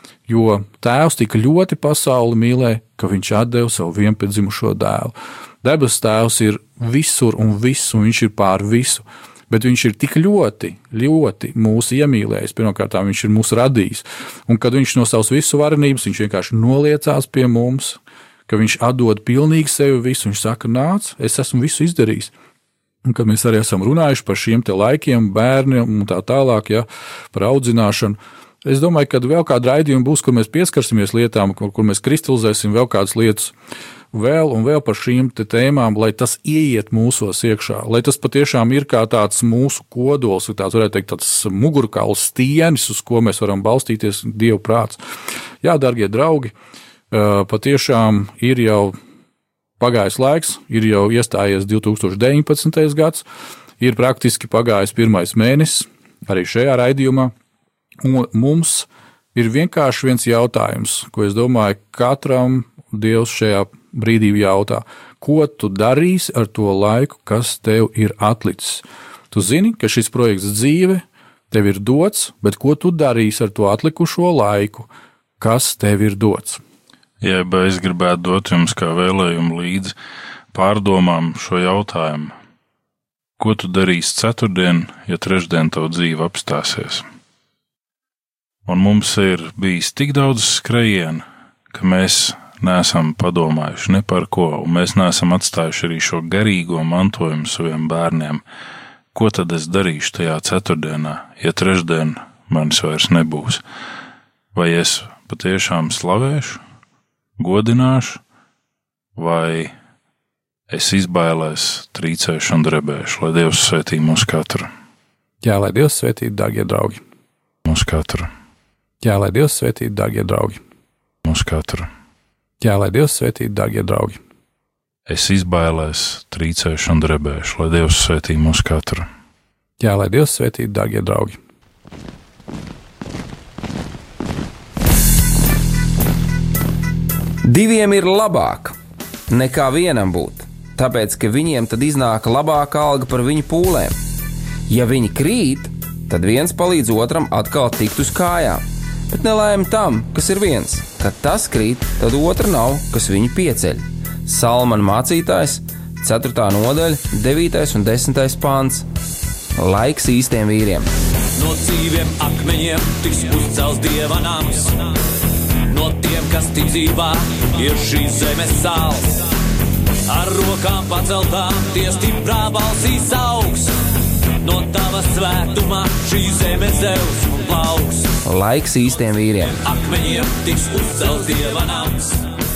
Jo Tēvs tik ļoti pasauli mīlēja, ka viņš deva savu vienpiedzimušo dēlu. Debes Tēvs ir visur un visu, un viņš ir pār visu. Bet viņš ir tik ļoti, ļoti mūsu iemīlējis. Pirmkārt, viņš ir mūsu radījis. Un kad viņš no savas visu varenības, viņš vienkārši noliecās pie mums, ka viņš atdod pilnīgi sevi visu. Viņš saka, nāc, es esmu visu izdarījis. Un, kad mēs arī esam runājuši par šiem laikiem, bērniem un tā tālāk, ja, par audzināšanu, es domāju, ka vēl kāda raidījuma būs, kur mēs pieskarsimies lietām, kur, kur mēs kristalizēsim vēl kādas lietas. Vēl un vēl par šīm tēmām, lai tas ieiet mūsos iekšā, lai tas patiešām ir kā tāds mūsu kodols, tāds, varētu teikt, tāds mugurkauls stienis, uz ko mēs varam balstīties, Dieva prāts. Jā, darbie draugi, patiešām ir jau pagājis laiks, ir jau iestājies 2019. gads, ir praktiski pagājis pirmais mēnesis arī šajā raidījumā, mums ir vienkārši viens jautājums, ko es domāju, katram Dievs šajā brīdī jautā, ko tu darīsi ar to laiku, kas tev ir atlicis. Tu zini, ka šis projekts dzīve tev ir dots, bet ko tu darīsi ar to atlikušo laiku, kas tev ir dots? Jeb es gribētu dot jums kā vēlējumu līdzi pārdomām šo jautājumu. Ko tu darīsi ceturtdien, ja trešdien tavu dzīve apstāsies? Un mums ir bijis tik daudz skrējienu, ka mēs neesam padomājuši ne par ko, un mēs neesam atstājuši arī šo garīgo mantojumu saviem bērniem. Ko tad es darīšu tajā ceturtdienā, ja trešdien manis vairs nebūs? Vai es patiešām slavēšu, godināšu, vai es izbailēs, trīcēšu un drebēšu, lai Dievs svētī mūs katru. Jā, lai Dievs svētī, dārgie draugi. Mūs katru. Jā, lai Dievs svētī, dārgie draugi. Mūs katru. Jā, lai Dievs svētī, dārgie draugi. Es izbailēs, trīcēšu un drebēšu, lai Dievs svētī mūs katru. Jā, lai Dievs svētī, dārgie draugi. Diviem ir labāk nekā vienam būt, tāpēc ka viņiem tad iznāk labāka alga par viņu pūlēm. Ja viņi krīt, tad viens palīdz otram atkal tikt uz kājām. Bet nelaime tam, kas ir viens, kad tas krīt, tad otra nav, kas viņu pieceļ. Salmāna mācītājs, 4. nodaļa, 9. un 10. pāns. Laiks īstiem vīriem. No dzīviem akmeņiem tiks uzcelts dieva nams. No tiem, kas tic dzīvā, ir šīs zemes sāls. Ar rokām paceltām, tie stiprā balsīs augs. No tava svētumā šī zeme zeus un plauks. Laiks īstiem vīriem. Akmeņiem tiks uzcelts dieva nams.